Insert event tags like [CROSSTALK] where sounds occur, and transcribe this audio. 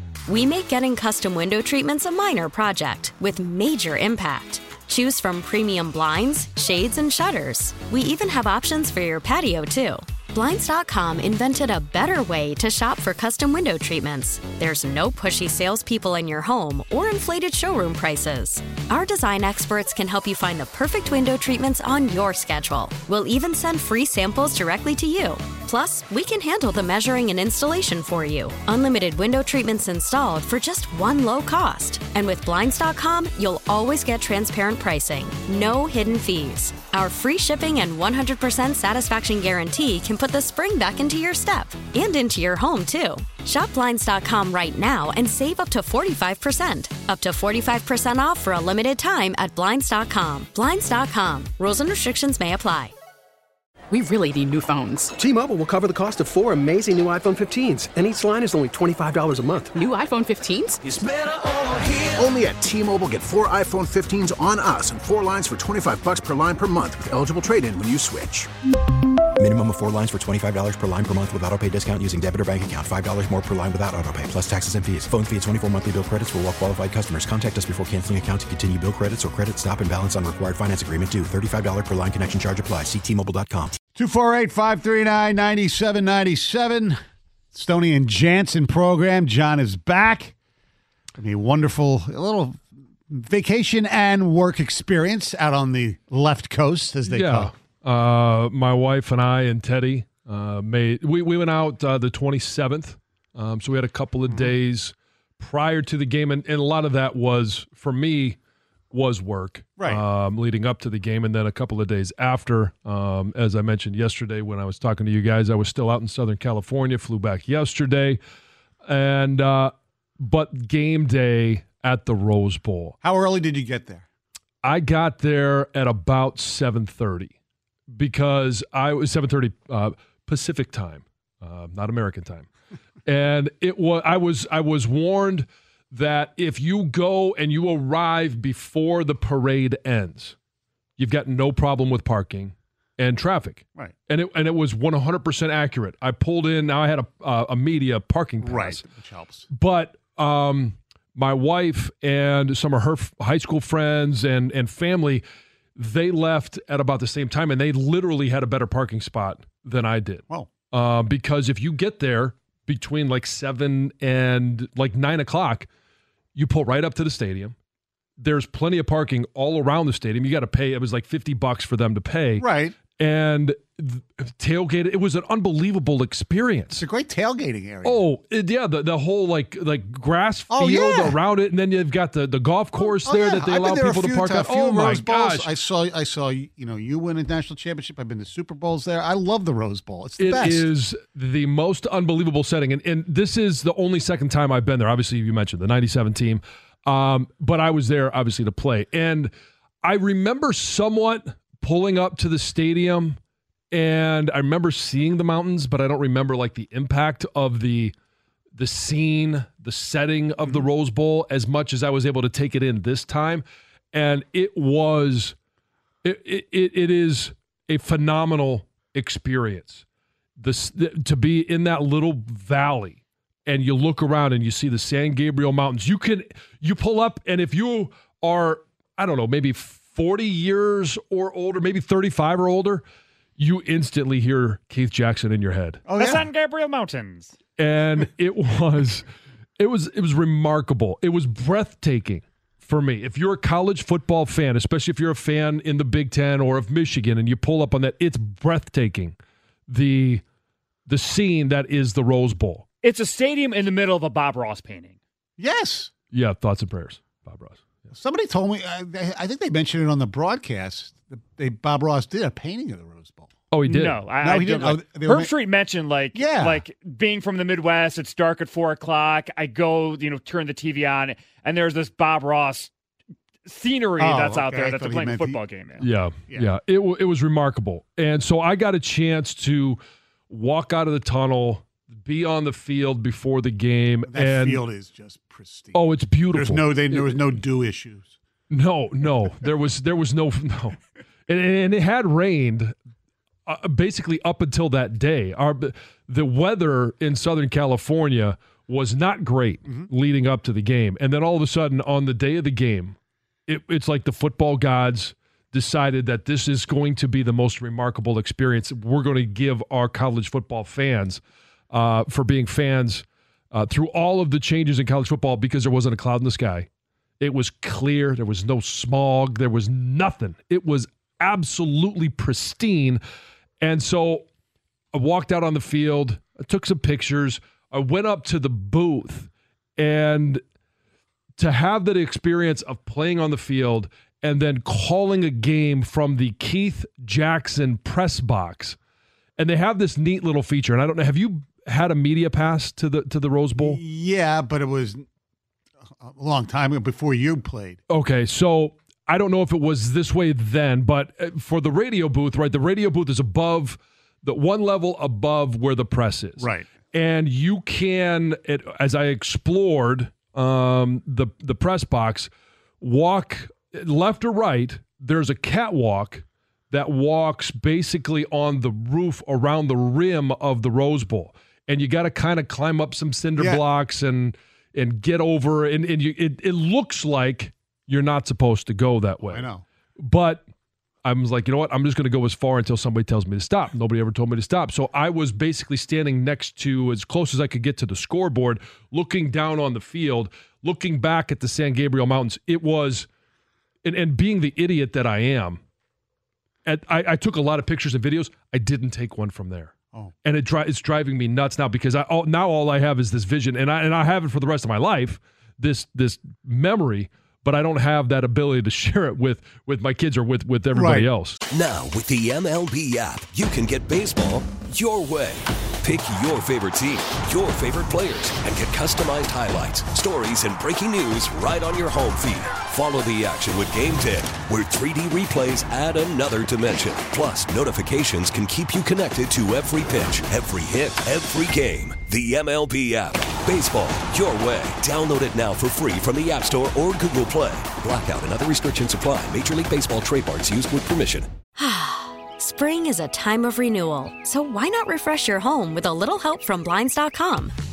We make getting custom window treatments a minor project with major impact. Choose from premium blinds, shades, and shutters. We even have options for your patio, too. Blinds.com invented a better way to shop for custom window treatments. There's no pushy salespeople in your home or inflated showroom prices. Our design experts can help you find the perfect window treatments on your schedule. We'll even send free samples directly to you. Plus, we can handle the measuring and installation for you. Unlimited window treatments installed for just one low cost. And with Blinds.com, you'll always get transparent pricing, no hidden fees. Our free shipping and 100% satisfaction guarantee can put the spring back into your step and into your home, too. Shop Blinds.com right now and save up to 45%. Up to 45% off for a limited time at Blinds.com. Blinds.com. Rules and restrictions may apply. We really need new phones. T Mobile will cover the cost of four amazing new iPhone 15s, and each line is only $25 a month. New iPhone 15s? Only at T Mobile get four iPhone 15s on us and four lines for 25 bucks per line per month with eligible trade in when you switch. Minimum of four lines for $25 per line per month with auto pay discount using debit or bank account. $5 more per line without auto pay, plus taxes and fees. Phone fee at 24 monthly bill credits for all well qualified customers. Contact us before canceling account to continue bill credits or credit stop and balance on required finance agreement due. $35 per line connection charge apply. Ctmobile.com. 248 539 9797. Stoney and Jansen program. Jon is back. A wonderful a little vacation and work experience out on the left coast, as they call yeah. Uh, my wife and I and Teddy uh, made we, we went out uh, the 27th. Um, so we had a couple Mm-hmm. of days prior to the game, and, and a lot of that was for me was work, Right. Um, leading up to the game, and then a couple of days after. Um, as I mentioned yesterday when I was talking to you guys, I was still out in Southern California. Flew back yesterday, and uh, but game day at the Rose Bowl. How early did you get there? I got there at about 7:30 because I was 7:30 uh, Pacific time, uh, not American time, [LAUGHS] and it was I was I was warned that if you go and you arrive before the parade ends, you've got no problem with parking and traffic. Right. And it and it was 100% accurate. I pulled in. Now I had a uh, a media parking pass Right, which helps. but um, my wife and some of her f- high school friends and and family, they left at about the same time, and they literally had a better parking spot than I did. Well, Uh, because if you get there between like seven and like nine o'clock, you pull right up to the stadium. There's plenty of parking all around the stadium. You got to pay. It was like fifty bucks for them to pay. right. And tailgate. It was an unbelievable experience. It's a great tailgating area. Oh it- yeah, the, the whole like like grass field Oh, yeah. around it, and then you've got the, the golf course Oh, there yeah. that they I've allow there people to park ti- on. a few Oh my Rose Bowls. gosh, I saw, I saw, you know, you win a national championship. I've been to Super Bowls there. I love the Rose Bowl. It's the It best. is the most unbelievable setting, and and this is the only second time I've been there. Obviously, you mentioned the '97 team, um, but I was there obviously to play, and I remember somewhat pulling up to the stadium, and I remember seeing the mountains, but I don't remember like the impact of the the scene, the setting of the mm-hmm. Rose Bowl as much as I was able to take it in this time. And it was, it, it, it it is a phenomenal experience. This, to be in that little valley and you look around and you see the San Gabriel Mountains. You can, you pull up and if you are, I don't know, maybe 40 years or older, maybe 35 or older, you instantly hear Keith Jackson in your head oh, yeah. The. San Gabriel Mountains. and [LAUGHS] it was it was it was remarkable it was breathtaking for me if you're a college football fan especially if you're a fan in the big ten or of michigan and you pull up on that it's breathtaking the the scene that is the rose bowl It's a stadium in the middle of a Bob Ross painting. Yes. yeah thoughts and prayers bob ross Somebody told me, I, I think they mentioned it on the broadcast. They, Bob Ross did a painting of the Rose Bowl. oh he did No, I, No, he did didn't. Like, Oh, Herb ma- Street mentioned like Yeah. like being from the Midwest. It's dark at four o'clock. I go, you know, turn the TV on, and there's this Bob Ross scenery Oh, that's out there I that's thought he playing a meant he- football game. in. Yeah, Yeah. yeah. It wa- it was remarkable, and so I got a chance to walk out of the tunnel, be on the field before the game, That and field is just pristine. oh, it's beautiful. There's no, they, there was no dew issues. No, no, there was there was no no, and, and it had rained uh, basically up until that day. Our the weather in Southern California was not great leading up to the game, and then all of a sudden on the day of the game, it, it's like the football gods decided that this is going to be the most remarkable experience we're going to give our college football fans uh, for being fans uh, through all of the changes in college football because there wasn't a cloud in the sky. It was clear. There was no smog. There was nothing. It was absolutely pristine. And so I walked out on the field. I took some pictures. I went up to the booth and to have that experience of playing on the field and then calling a game from the Keith Jackson press box. And they have this neat little feature. And I don't know, have you had a media pass to the to the Rose Bowl? Yeah, but it was a long time ago before you played. Okay, so I don't know if it was this way then, but uh, for the radio booth, right? The radio booth is above the one level above where the press is. Right. And you can, it, as I explored um, the the press box, walk left or right. There's a catwalk that walks basically on the roof around the rim of the Rose Bowl, and you got to kind of climb up some cinder Yeah. blocks and and get over, and and you, it it looks like you're not supposed to go that way. I know. But I was like, you know what? I'm just going to go as far until somebody tells me to stop. Nobody ever told me to stop. So I was basically standing next to, as close as I could get to the scoreboard, looking down on the field, looking back at the San Gabriel Mountains. It was, and, and being the idiot that I am, at, I, I took a lot of pictures and videos. I didn't take one from there. Oh. And it dri- it's driving me nuts now because I all, now all I have is this vision, and I and I have it for the rest of my life. This this memory, but I don't have that ability to [LAUGHS] share it with with my kids or with with everybody Right. else. Now, with the MLB app, you can get baseball your way. Pick your favorite team, your favorite players, and get customized highlights, stories, and breaking news right on your home feed. Follow the action with Gameday, where 3D replays add another dimension. Plus, notifications can keep you connected to every pitch, every hit, every game. The MLB app. Baseball your way. Download it now for free from the App Store or Google Play. Blackout and other restrictions apply. Major League Baseball trademarks used with permission. Spring is a time of renewal, so why not refresh your home with a little help from Blinds.com?